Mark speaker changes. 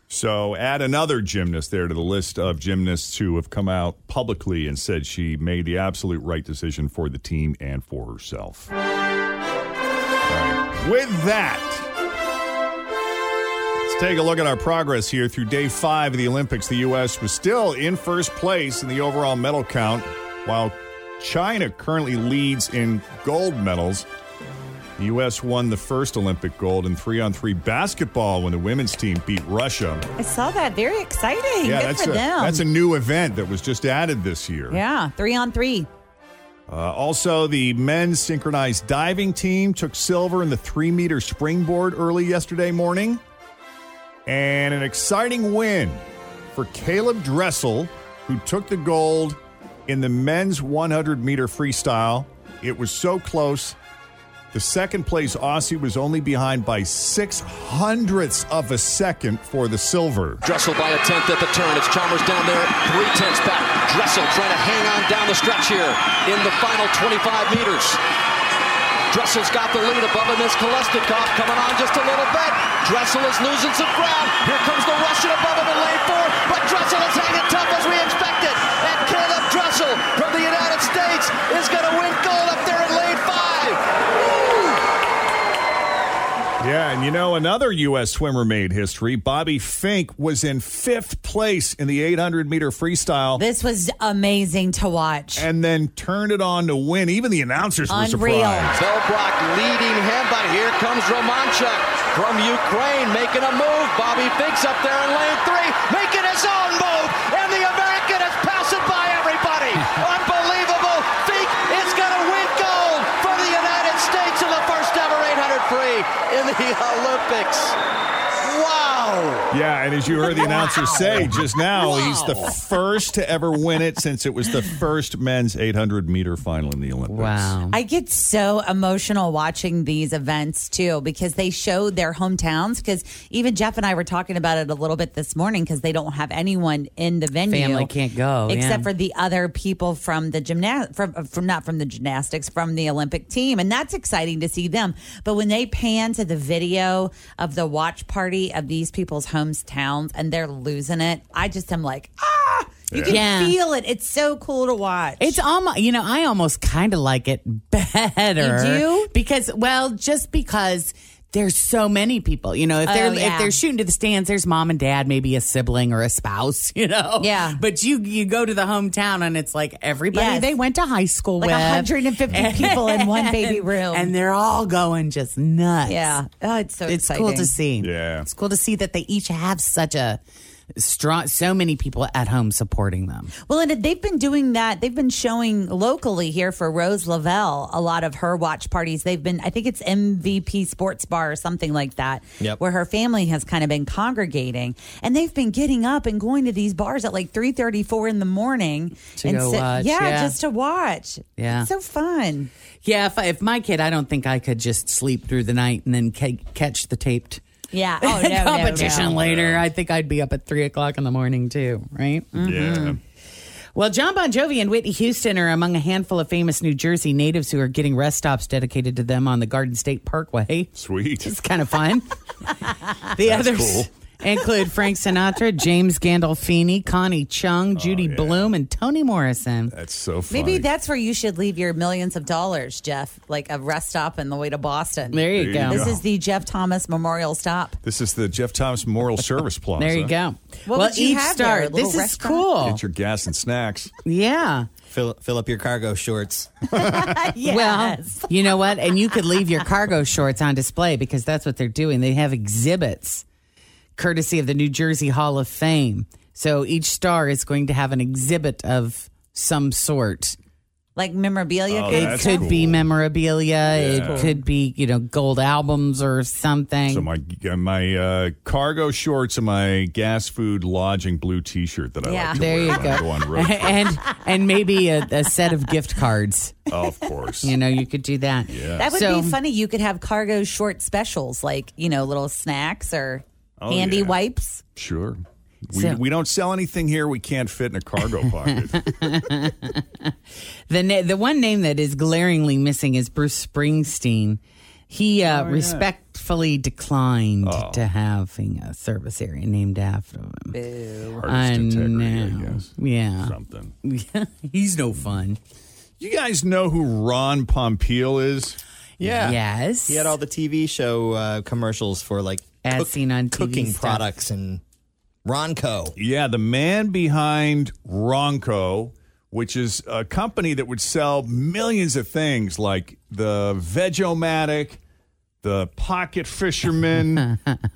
Speaker 1: So add another gymnast there to the list of gymnasts who have come out publicly and said she made the absolute right decision for the team and for herself. Right. With that, let's take a look at our progress here through day five of the Olympics. The U.S. was still in first place in the overall medal count, while China currently leads in gold medals. The U.S. won the first Olympic gold in three on three basketball when the women's team beat Russia.
Speaker 2: I saw that. Very exciting.
Speaker 1: Yeah,
Speaker 2: Good
Speaker 1: that's a,
Speaker 2: them.
Speaker 1: that's a new event that was just added this year.
Speaker 2: yeah, three on three.
Speaker 1: Uh, also, the men's synchronized diving team took silver in the three meter springboard early yesterday morning. And an exciting win for Caeleb Dressel, who took the gold in the men's 100 meter freestyle. It was so close. The second place Aussie was only behind by six hundredths of a second for the silver.
Speaker 3: Dressel by a tenth at the turn. It's Chalmers down there, three tenths back. Dressel trying to hang on down the stretch here in the final 25 meters. Dressel's got the lead above him is Kolesnikov coming on just a little bit. Dressel is losing some ground. Here comes the Russian above him in lane four, but Dressel is hanging tough as we expected. And Caeleb Dressel from the United States is going to win gold up there in lane five.
Speaker 1: Yeah, and you know, another U.S. swimmer made history. Bobby Finke was in fifth place in the 800 meter freestyle
Speaker 2: This was amazing to watch.
Speaker 1: and then turned it on to win. Even the announcers were
Speaker 2: Unreal.
Speaker 1: surprised.
Speaker 3: Wellbrock leading him, but here comes Romanchuk from Ukraine making a move. Bobby Finke's up there in lane three, making his own move, and the American is passing by everybody. Unbelievable. Finke is going to win gold for the United States in the first ever 800 free in the Olympics. Wow.
Speaker 1: Yeah, and as you heard the announcer say just now, he's the first to ever win it since it was the first men's 800 meter final in the Olympics.
Speaker 4: wow.
Speaker 2: I get so emotional watching these events too because they show their hometowns. Because even Jeff and I were talking about it a little bit this morning because they don't have anyone in the venue.
Speaker 4: Family can't go,
Speaker 2: except
Speaker 4: yeah.
Speaker 2: for the other people from the gymnast from uh, from not from the gymnastics from the Olympic team, and that's exciting to see them. But when they pan to the video of the watch party of these people's hometowns and they're losing it, I just am like, ah, you can
Speaker 4: Yeah.
Speaker 2: feel it. It's so cool to watch.
Speaker 4: It's almost, you know, I almost kind of like it better.
Speaker 2: You do?
Speaker 4: Because, well, just because there's so many people, you know, if they're
Speaker 2: Oh, yeah.
Speaker 4: if they're shooting to the stands, there's mom and dad, maybe a sibling or a spouse, you know.
Speaker 2: Yeah.
Speaker 4: But you you go to the hometown and it's like everybody
Speaker 2: Yes.
Speaker 4: they went to high school
Speaker 2: like
Speaker 4: with
Speaker 2: 150 people in one baby room.
Speaker 4: and they're all going just nuts.
Speaker 2: yeah, oh, it's so
Speaker 4: It's
Speaker 2: exciting.
Speaker 4: cool to see.
Speaker 1: Yeah.
Speaker 4: It's cool to see that they each have such a strong so many people at home supporting them.
Speaker 2: Well, and they've been doing that. They've been showing locally here for Rose Lavelle a lot of her watch parties. They've been, I think it's MVP Sports Bar or something like that,
Speaker 5: Yep.
Speaker 2: where her family has kind of been congregating, and they've been getting up and going to these bars at like three thirty, four in the morning
Speaker 4: To
Speaker 2: and
Speaker 4: go watch,
Speaker 2: yeah,
Speaker 4: yeah.
Speaker 2: just to watch.
Speaker 4: Yeah.
Speaker 2: It's so fun.
Speaker 4: Yeah, if, I, if my kid, I don't think I could just sleep through the night and then ca- catch the taped
Speaker 2: Yeah. Oh no, no,
Speaker 4: competition
Speaker 2: no.
Speaker 4: later. I think I'd be up at three o'clock in the morning too, right?
Speaker 1: Yeah. Mm-hmm.
Speaker 4: Well, John Bon Jovi and Whitney Houston are among a handful of famous New Jersey natives who are getting rest stops dedicated to them on the Garden State Parkway.
Speaker 1: Sweet.
Speaker 4: It's kind of fun. the others,
Speaker 1: cool.
Speaker 4: Include Frank Sinatra, James Gandolfini, Connie Chung, oh, Judy Blume, and Toni Morrison.
Speaker 1: That's so funny.
Speaker 2: Maybe that's where you should leave your millions of dollars, Jeff, like a rest stop on the way to Boston.
Speaker 4: There you
Speaker 1: There
Speaker 4: go.
Speaker 1: you
Speaker 2: This is the Jeff Thomas Memorial Stop.
Speaker 1: This is the Jeff Thomas Memorial Service Plaza.
Speaker 4: There you go.
Speaker 2: What
Speaker 4: well,
Speaker 2: would you
Speaker 4: each
Speaker 2: have there?
Speaker 4: star.
Speaker 2: A
Speaker 4: This is
Speaker 2: restaurant?
Speaker 4: cool.
Speaker 1: Get your gas and snacks.
Speaker 4: yeah.
Speaker 5: Fill, fill up your cargo shorts.
Speaker 2: Yes.
Speaker 4: Well, you know what? And you could leave your cargo shorts on display because that's what they're doing. They have exhibits courtesy of the New Jersey Hall of Fame. So each star is going to have an exhibit of some sort.
Speaker 2: like memorabilia.
Speaker 1: Oh,
Speaker 2: kind of
Speaker 1: that's
Speaker 4: it could
Speaker 2: stuff?
Speaker 4: be memorabilia.
Speaker 1: Yeah.
Speaker 4: It could be, you know, gold albums or something.
Speaker 1: So my my uh, cargo shorts and my gas food lodging blue T-shirt that I
Speaker 2: Yeah.
Speaker 1: like to
Speaker 4: there
Speaker 1: wear
Speaker 4: you
Speaker 1: when I
Speaker 4: go.
Speaker 1: go on road
Speaker 4: and and maybe a, a set of gift cards.
Speaker 1: of course.
Speaker 4: You know, you could do that.
Speaker 1: Yeah.
Speaker 2: That would
Speaker 4: So-
Speaker 2: be funny. You could have cargo short specials, like you know, little snacks or
Speaker 1: Oh,
Speaker 2: handy
Speaker 1: yeah.
Speaker 2: wipes.
Speaker 1: Sure. We,
Speaker 4: So-
Speaker 1: we don't sell anything here we can't fit in a cargo pocket.
Speaker 4: The na- the one name that is glaringly missing is Bruce Springsteen. He uh, respectfully declined to having a service area named after him. I
Speaker 1: Artist I
Speaker 4: know.
Speaker 1: guess.
Speaker 4: Yeah,
Speaker 1: Something.
Speaker 4: he's no fun.
Speaker 1: You guys know who Ron Popeil is?
Speaker 5: Yeah.
Speaker 4: Yes.
Speaker 5: He had all the TV show uh, commercials for like
Speaker 4: As seen on TV
Speaker 5: cooking
Speaker 4: stuff.
Speaker 5: products and Ronco.
Speaker 1: Yeah, the man behind Ronco, which is a company that would sell millions of things like the Veg-O-Matic, the Pocket Fisherman.